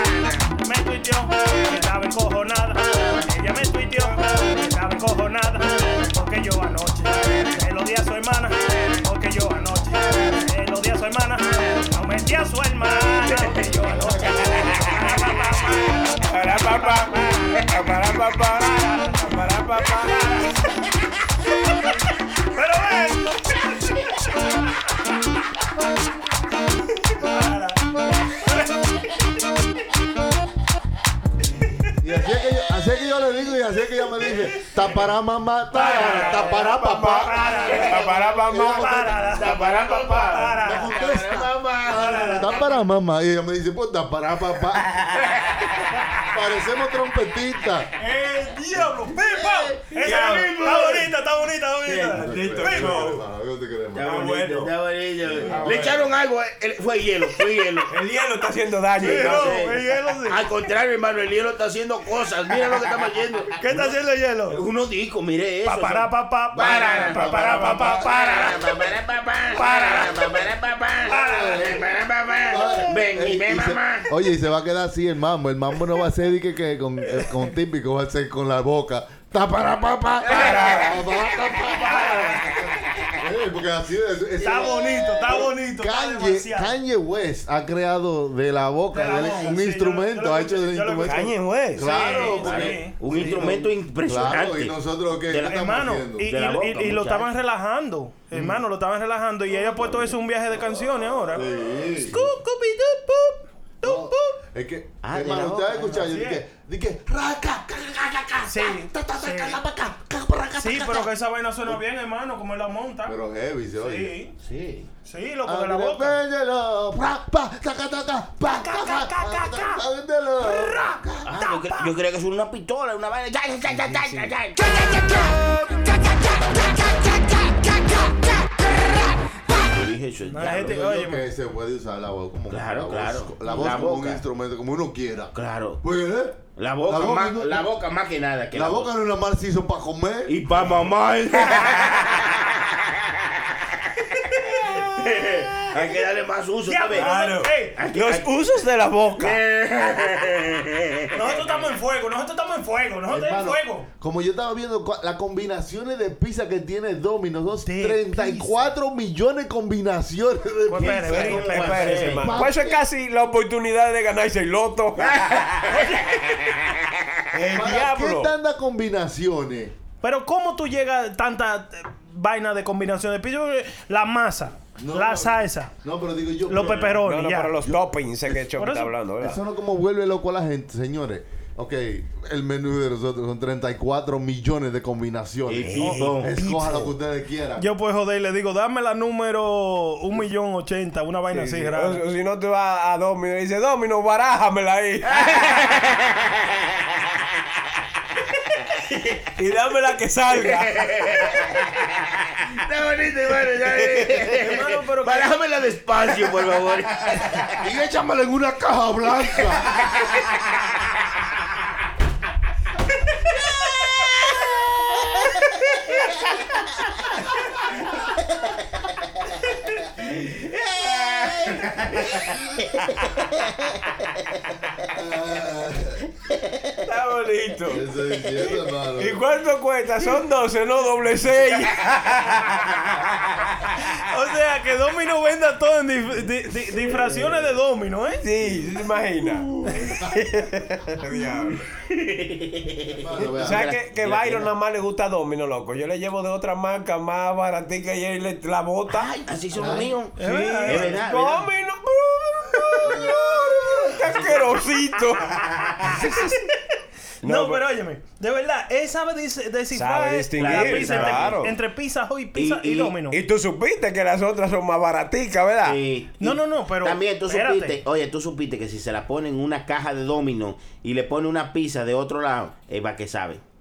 Me tuiteó que estaba encojonada. Ella me tuiteó que estaba encojonada. Porque yo anoche se lo di a su hermana. Porque yo anoche se lo di a su hermana. No metí a su hermana. Porque yo anoche. Para papá, para papá, para papá. Pero ven. Y así es, que yo, así es que yo le digo y así es que ella me dice, tapará mamá, tapará, tapará papá, tapará mamá, tapará papá. tapará mamá. Y ella me dice, pues tapará papá. Parecemos trompetistas. ¡El diablo! ¡Pipa! Esa Diablo. es mismo. Está bonita, está bonita, está bonita. Está bonito, está bonito. Le bueno. echaron algo, eh, el- fue hielo, fue hielo. El hielo está haciendo daño. Sí, hermano. no, Al contrario, hermano, el hielo está haciendo cosas. Mira lo que estamos haciendo. ¿Qué está haciendo el hielo? Uno disco, mire eso. Papará, papá, Para, para, para, para, para, Ven y ven, mamá. Oye, y se va a quedar así el mambo. El mambo no va a ser de que, que con, eh, con típico, va a ser con la boca. Tapará papá. Eh, Porque así es. es- Está bonito, está bonito. está Kanye, demasiado. Kanye West ha creado de la boca, De de la él boca, un sí, yo- instrumento, yo lo ha hecho de un escuché, yo lo instrumento. escuché. Kanye West. Claro, Sí, porque- Un instrumento impresionante. Claro, y nosotros que Hermano, y, y- y- y lo estaban relajando. Hermano, lo estaban relajando. Y ella ha puesto eso en un viaje de canciones ahora. Scoop-a-doo-pop, doo-pop. Es que, Ah, de la hermano, usted boca, ha escuchado, yo dije, dije, raca, Sí, sí, pero que esa vaina suena bien, hermano, como él la monta. Pero heavy, se Sí. oye. pues. Sí. Sí, loco, de la boca. Ah, yo, cre- yo creía que es una pistola, una vaina. Ya, ya, ya, ya, ya, ya. Yo dije eso. No, ya, gente, loco. oye, que se puede usar la voz como Claro, la voz- claro. la voz La como boca. un instrumento, como uno quiera. Claro. Pues, ¿eh? La boca, La boca más, no- la boca más que nada. Que La boca no es la más hizo para comer. Y para mamar. Hay que darle más uso, Ya, ¿sabes? claro. Ey, Hay que- Los hay- usos de la boca. Nosotros estamos en fuego, nosotros estamos en fuego, nosotros estamos en Hermano, fuego. Como yo estaba viendo cua- las combinaciones de pizza que tiene Domino's, dos 34 millones de combinaciones de Pues pues pizza. Espere, espere, espere, espere, hermano. Pa- Pues eso es casi la oportunidad de ganarse el loto. el ¿Para qué diablo. tantas combinaciones? Pero ¿cómo tú llegas a tanta eh, vaina de combinación de piso? La masa, la salsa, No, pero digo yo. los peperones, No, no, ya. pero los toppings es que Choco Por está eso- hablando, ¿verdad? Eso no como vuelve loco a la gente, señores. Ok, el menú de nosotros son 34 millones de combinaciones. Oh, Y pizza. Escoja lo que ustedes quieran. Yo pues joder, le digo, dame la número un millón ochenta, una vaina Sí, así, sí. rara. O- o si no te vas a Domino y dices, Domino, barájamela ahí. Ah, y dámela que salga. Está bonito, hermano. ya, eh. Hermano, pero que- Barájamela despacio, por favor. Y échamelo en una caja blanca. todito. ¿Y cuánto cuesta? Son 12, no doble 6. O sea, que Domino venda todo en dif- di- di- difracciones de Domino, ¿eh? Sí, se imagina. Diablo. ¿Sabes que, que Byron nada más le gusta Domino, loco? Yo le llevo de otra marca más baratica y él le- la bota. así son los míos. Sí. Es verdad, es verdad. Domino, qué asquerosito. No, No, pero óyeme, de verdad, él sabe dis- descifrar Sabe distinguir, la pizza entre- claro. entre, pizza hoy pizza y, Domino. Y tú supiste que las otras son más baraticas, ¿verdad? Sí. no, no, no, pero También tú espérate. supiste, oye, tú supiste que si se la ponen en una caja de domino y le ponen una pizza de otro lado, es va que sabe.